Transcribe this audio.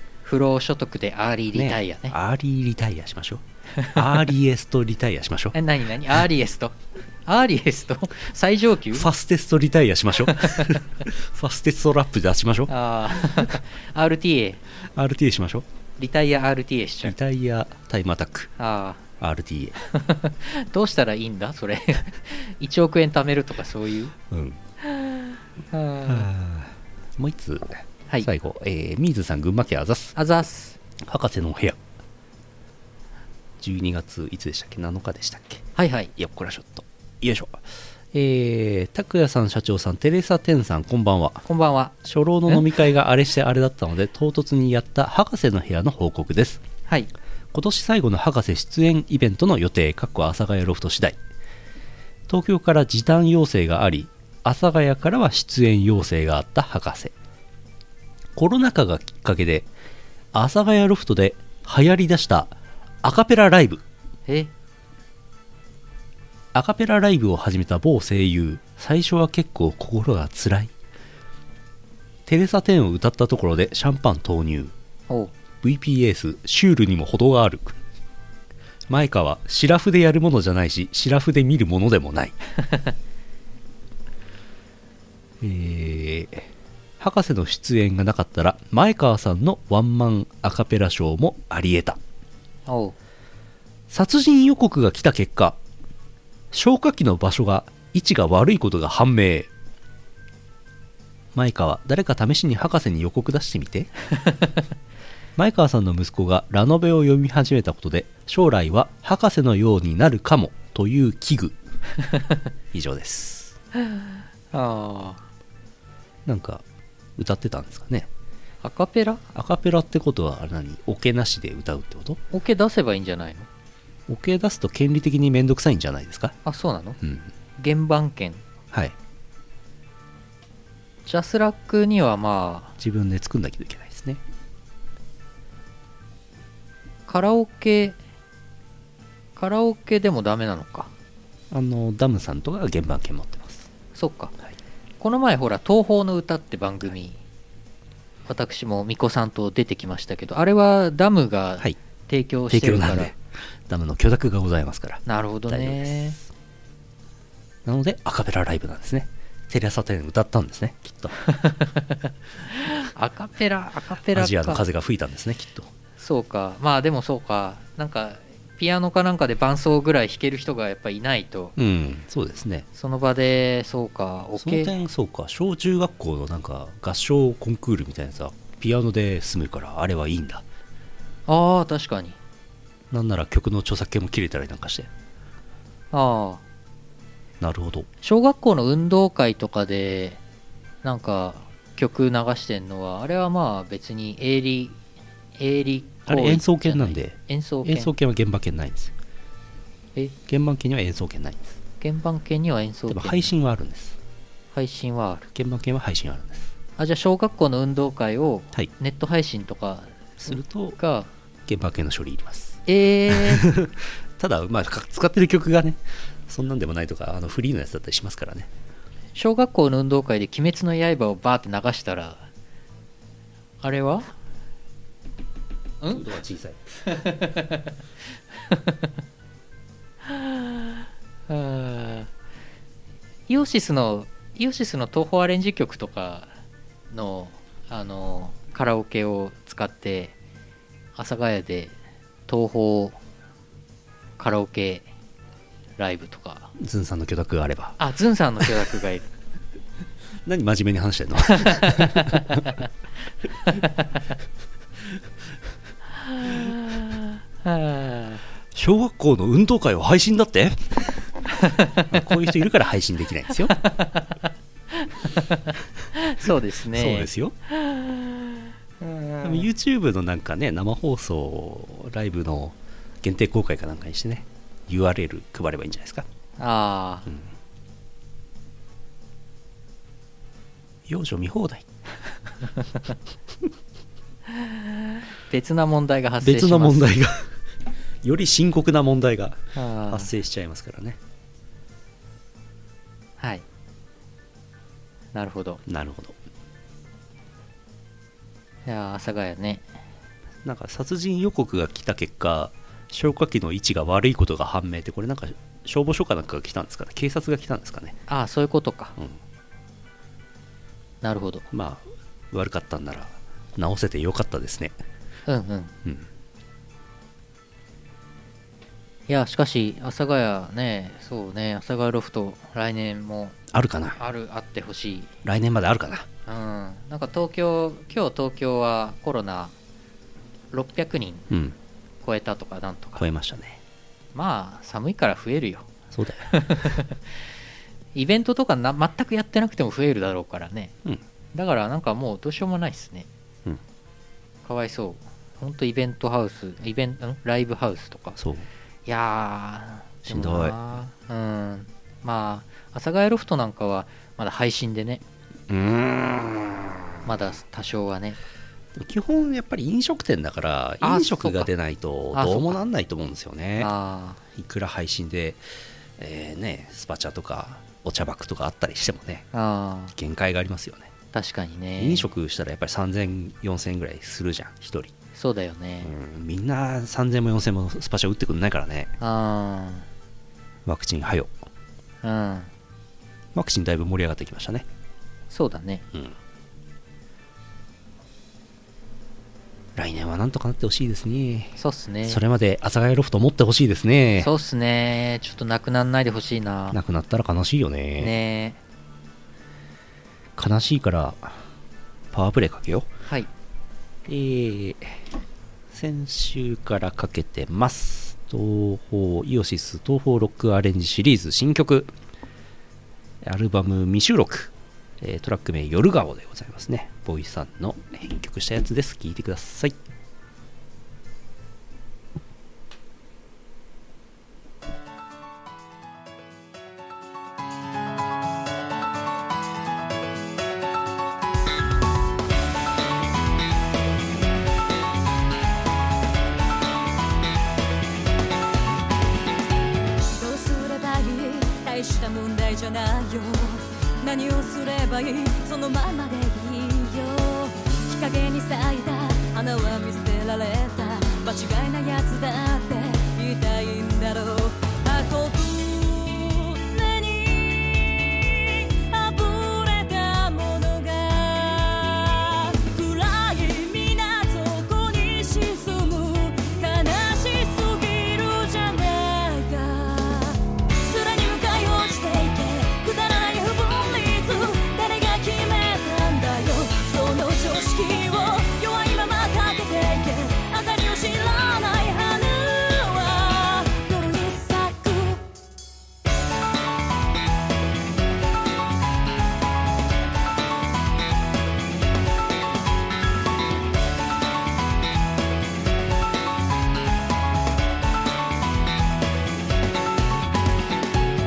不労所得でアーリーリタイアねアーリーリタイアしましょうアーリエストリタイアしましょうえ何何アーリエストアーリエスト最上級ファステストリタイアしましょ うファステストラップ出しましょうああ RTA RTA しましょうリタイア RTA しちゃリうタイアタイムアタックああ RTA どうしたらいいんだそれ1億円貯めるとかそういううんはもう一つ、い最後、えー、水さん群馬県あざすあざっす博士のお部屋12月いつでしたっけ7日でしたっけはいはいよっこらしょっとよいしょえー、拓也さん社長さんテレサテンさんこんばんはこんばんは初老の飲み会があれしてあれだったので唐突にやった博士の部屋の報告ですはい今年最後の博士出演イベントの予定かっこ阿佐ヶ谷ロフト次第東京から時短要請があり阿佐ヶ谷からは出演要請があった博士コロナ禍がきっかけで阿佐ヶ谷ロフトで流行りだしたアカペラライブえアカペラライブを始めた某声優最初は結構心がつらいテレサ・テンを歌ったところでシャンパン投入おう VPS シュールにも程がある前川はシラフでやるものじゃないしシラフで見るものでもない えー博士の出演がなかったら前川さんのワンマンアカペラショーもありえたおう殺人予告が来た結果消火器の場所が位置が悪いことが判明前川誰か試しに博士に予告出してみて 前川さんの息子がラノベを読み始めたことで将来は博士のようになるかもという危 惧以上ですああなんか歌ってたんですかねアカペラアカペラってことはあれ何オケなしで歌うってことオケ出せばいいんじゃないのオケ出すと権利的にめんどくさいんじゃないですかあそうなのうん原版権はいジャスラックにはま自分で作んなきゃいけないですねあカラオケカラオケでもダメなのかあのダムさんとかが原版権持ってますそっか、はいこの前ほら「東宝の歌」って番組、私も巫女さんと出てきましたけどあれはダムがはい提供して提る供かなら、んでダムの許諾がございますからなるほど大丈夫でねすなのでアカペラライブなんですねテレ朝店歌ったんですねきっとアカペラアカペラアかジアの風が吹いたんですねきっとそうかまあでもそうかなんかピアノかなんかで伴奏ぐらい弾ける人がやっぱいないとうんそうですねその場でそうかオそのケ点そうか小中学校のなんか合唱コンクールみたいなやつはピアノで済むからあれはいいんだああ確かになんなら曲の著作権も切れたりなんかしてああなるほど小学校の運動会とかでなんか曲流してんのはあれはまあ別に営利営利行為あれ演奏権なんじゃいで演奏権演奏権は現場権ないんですよえ現場権には演奏権ないんです鍵盤権には演奏で権も配信はあるんです配信はある現場権は配信あるんですあじゃあ小学校の運動会をはいネット配信とかするとが現場系の処理いりますええ ー、ただまあか使ってる曲がねそんなんでもないとかあのフリーのやつだったりしますからね小学校の運動会で「鬼滅の刃」をバーって流したらあれはん音が小さいうーんイオシスのイオシスの東宝アレンジ曲とかのあのカラオケを使って阿佐ヶ谷で東宝カラオケライブとかズンさんの許諾があればあズンさんの許諾がいる何真面目に話してんの はあ小学校の運動会を配信だって こういう人いるから配信できないんですよ、そうですねそうですようんでも YouTube のなんかね生放送ライブの限定公開かなんかにしてね URL 配ればいいんじゃないですかああ幼女見放題別な問題が発生し別ますの問題が より深刻な問題がああ発生しちゃいますからねはいなるほどなるほどいやー阿佐ヶ谷ねなんか殺人予告が来た結果消火器の位置が悪いことが判明ってこれなんか消防署かなんかが来たんですかね警察が来たんですかねああそういうことか、うんなるほどまあ悪かったんなら直せてよかったですねうんうんうんいやしかし阿佐ヶ谷ねそうね阿佐ヶ谷ロフト来年もあるかなあるあってほしい来年まであるかなうんなんか東京今日東京はコロナ600人うん超えたとかなんと超かえましたねまあ寒いから増えるよそうだよイベントとかな全くやってなくても増えるだろうからねうんだからなんかもうどうしようもないですね、うんかわいそうほんとイベントハウスイベントライブハウスとかそういやーしんどいでもなーうんまあ阿佐ヶ谷ロフトなんかはまだ配信でねうーんまだ多少はね基本やっぱり飲食店だからあ飲食が出ないとそうかあどうもなんないと思うんですよねあいくら配信で、えーねスパチャとかお茶バックとかあったりしてもねーあー限界がありますよね確かにね飲食したらやっぱり30004000ぐらいするじゃん1人、そうだよね、うんみんな3000も4000もスパチャ打ってくんないからねあワクチンはよあうんワクチンだいぶ盛り上がってきましたねそうだねうん来年はなんとかなってほしいですねそうっすねそれまで阿佐ヶ谷ロフト持ってほしいですねそうっすねちょっとなくなんないでほしいななくなったら悲しいよねね悲しいからパワープレイかけよえはいえー先週からかけてます東方イオシス東方ロックアレンジシリーズ新曲アルバム未収録、えートラック名「夜顔」でございますねボイさんの編曲したやつです聴いてくださいどうすればいい大した問題じゃないよ何をすればいいそのままでいいよ日陰に咲いた花は見捨てられた間違いなやつだって言いたいんだろう運ぶ目にあぶれたものが暗い港に沈む悲しすぎるじゃないか空に向かい落ちていてくだらない不分率誰が決めたんだよその常識を弱いままかけていけあたりを知らない花は夜に咲くお